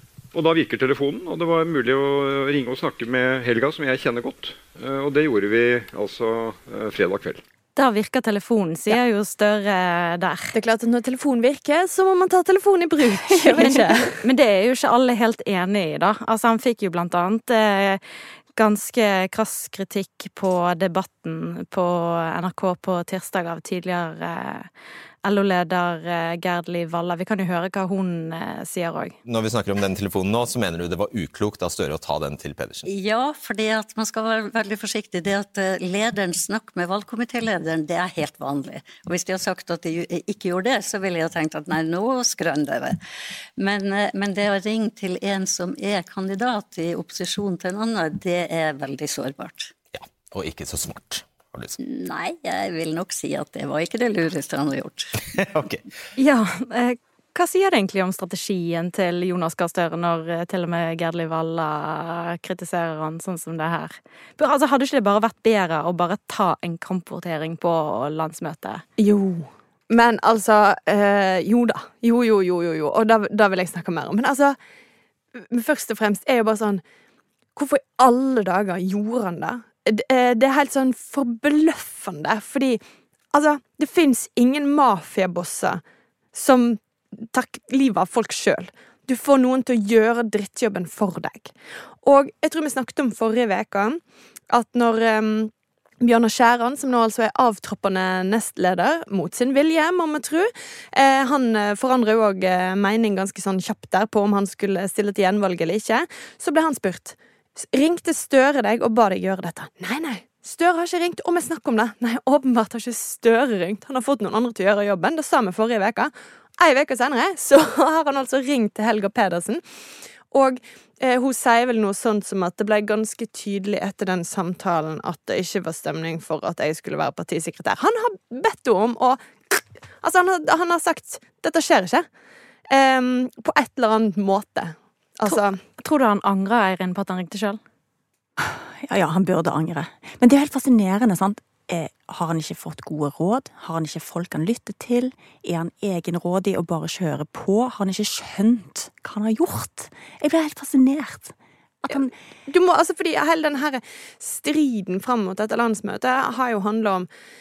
Og da virker telefonen, og det var mulig å ringe og snakke med Helga, som jeg kjenner godt. Eh, og det gjorde vi altså eh, fredag kveld. Da virker telefonen, sier ja. jo Støre der. Det er klart at Når telefonen virker, så må man ta telefonen i bruk. men, men, det er jo ikke alle helt enig i, da. Altså Han fikk jo blant annet eh, ganske krass kritikk på Debatten på NRK på tirsdag av tidligere LO-leder eh, Gerd Liv Valla. Vi kan jo høre hva hun eh, sier òg. Når vi snakker om den telefonen nå, så mener du det var uklokt av Støre å ta den til Pedersen? Ja, fordi at man skal være veldig forsiktig. Det at eh, lederen snakker med valgkomitélederen, det er helt vanlig. Og hvis de har sagt at de ikke gjorde det, så ville jeg tenkt at nei, nå skrønner dere. Men, men det å ringe til en som er kandidat i opposisjon til en annen, det er veldig sårbart. Ja, og ikke så smart. Nei, jeg vil nok si at det var ikke det lureste han har gjort. ok. Ja, eh, hva sier det egentlig om strategien til Jonas Gahr Støre når eh, til og med Gerdli Valla kritiserer han sånn som det her? Altså, hadde ikke det bare vært bedre å bare ta en kampvotering på landsmøtet? Jo. Men altså øh, Jo da. Jo, jo, jo, jo. jo. Og da, da vil jeg snakke mer om. Men altså, først og fremst er jo bare sånn Hvorfor i alle dager gjorde han det? Eh, det er helt sånn forbløffende, fordi altså, det fins ingen mafiabosser som tar livet av folk sjøl. Du får noen til å gjøre drittjobben for deg. Og jeg tror vi snakket om forrige uke at når um, Bjørnar Skjæran, som nå altså er avtroppende nestleder, mot sin vilje, må vi tro. Eh, han eh, forandrer jo òg mening ganske sånn kjapt der på om han skulle stille til gjenvalg eller ikke. Så ble han spurt Ringte Støre deg og ba deg gjøre dette? Nei, nei. Støre har ikke ringt, og vi snakker om det. Nei, åpenbart har ikke Støre ringt. Han har fått noen andre til å gjøre jobben. Det sa vi forrige uke. Ei uke senere så har han altså ringt til Helga Pedersen. Og eh, hun sier vel noe sånt som at det ble ganske tydelig etter den samtalen at det ikke var stemning for at jeg skulle være partisekretær. Han har bedt henne om å Altså, han har, han har sagt 'dette skjer ikke'. Um, på et eller annet måte. Altså, tror, tror du han angrer, Eirin, på at han ringte sjøl? Ja, ja, han burde angre. Men det er jo helt fascinerende, sant. Eh, har han ikke fått gode råd? Har han ikke folk han lytter til? Er han egenrådig og bare kjører på? Har han ikke skjønt hva han har gjort? Jeg blir helt fascinert. At han Du må, altså fordi hele denne her striden fram mot dette landsmøtet har jo handla om